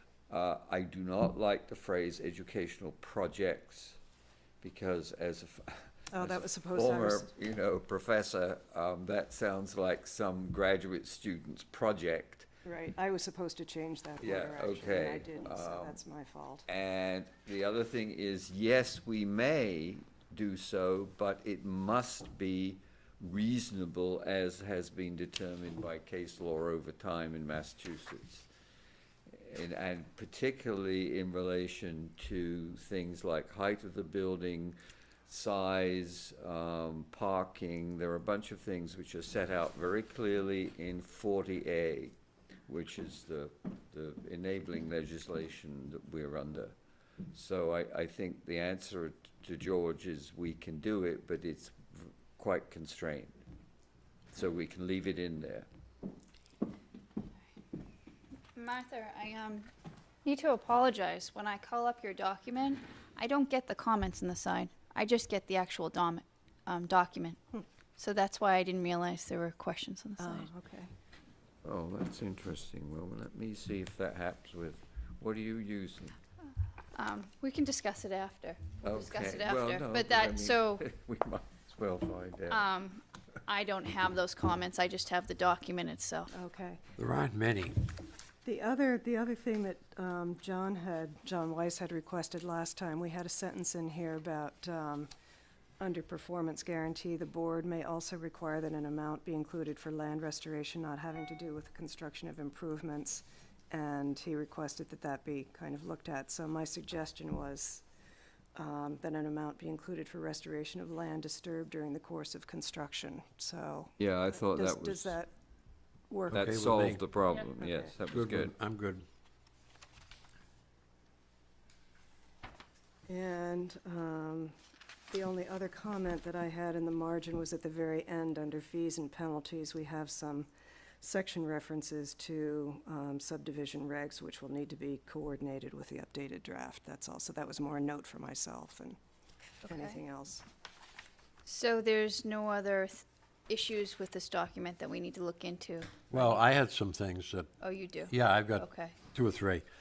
Uh, I do not like the phrase educational projects because as a. f- Oh, as that a was supposed to- I former, was- You know, professor, um, that sounds like some graduate student's project. Right, I was supposed to change that Yeah, order, actually, and I okay, didn't, so um, that's my fault. And the other thing is, yes, we may do so, but it must be reasonable as has been determined by case law over time in Massachusetts. And, and particularly in relation to things like height of the building, size, um, parking, there are a bunch of things which are set out very clearly in forty A, which is the, the enabling legislation that we're under. So I, I think the answer to George is we can do it, but it's v- quite constrained. So we can leave it in there. Martha, I um, need to apologize. When I call up your document, I don't get the comments on the side. I just get the actual dom- um, document. So that's why I didn't realize there were questions on the Oh, side. okay. Oh, that's interesting. Well, let me see if that happens with, what are you using? Um, we can discuss it after. We'll discuss Okay, it well, after. no, but I that, mean, so We might as well find out. um, I don't have those comments. I just have the document itself. Okay. There aren't many. The other, the other thing that um, John had, John Weiss had requested last time, we had a sentence in here about, um, under performance guarantee, the board may also require that an amount be included for land restoration not having to do with the construction of improvements. And he requested that that be kind of looked at. So my suggestion was um, that an amount be included for restoration of land disturbed during the course of construction. So Yeah, I thought does, that does was, that work? Okay that with me. solved the problem. Yeah. Yes, Okay. that was good. I'm good. And um, the only other comment that I had in the margin was at the very end, under fees and penalties, we have some section references to um, subdivision regs, which will need to be coordinated with the updated draft, that's all. So that was more a note for myself than anything else. So there's no other th- issues with this document that we need to look into. Well, I had some things that, Oh, you do? yeah, I've got Okay. two or three.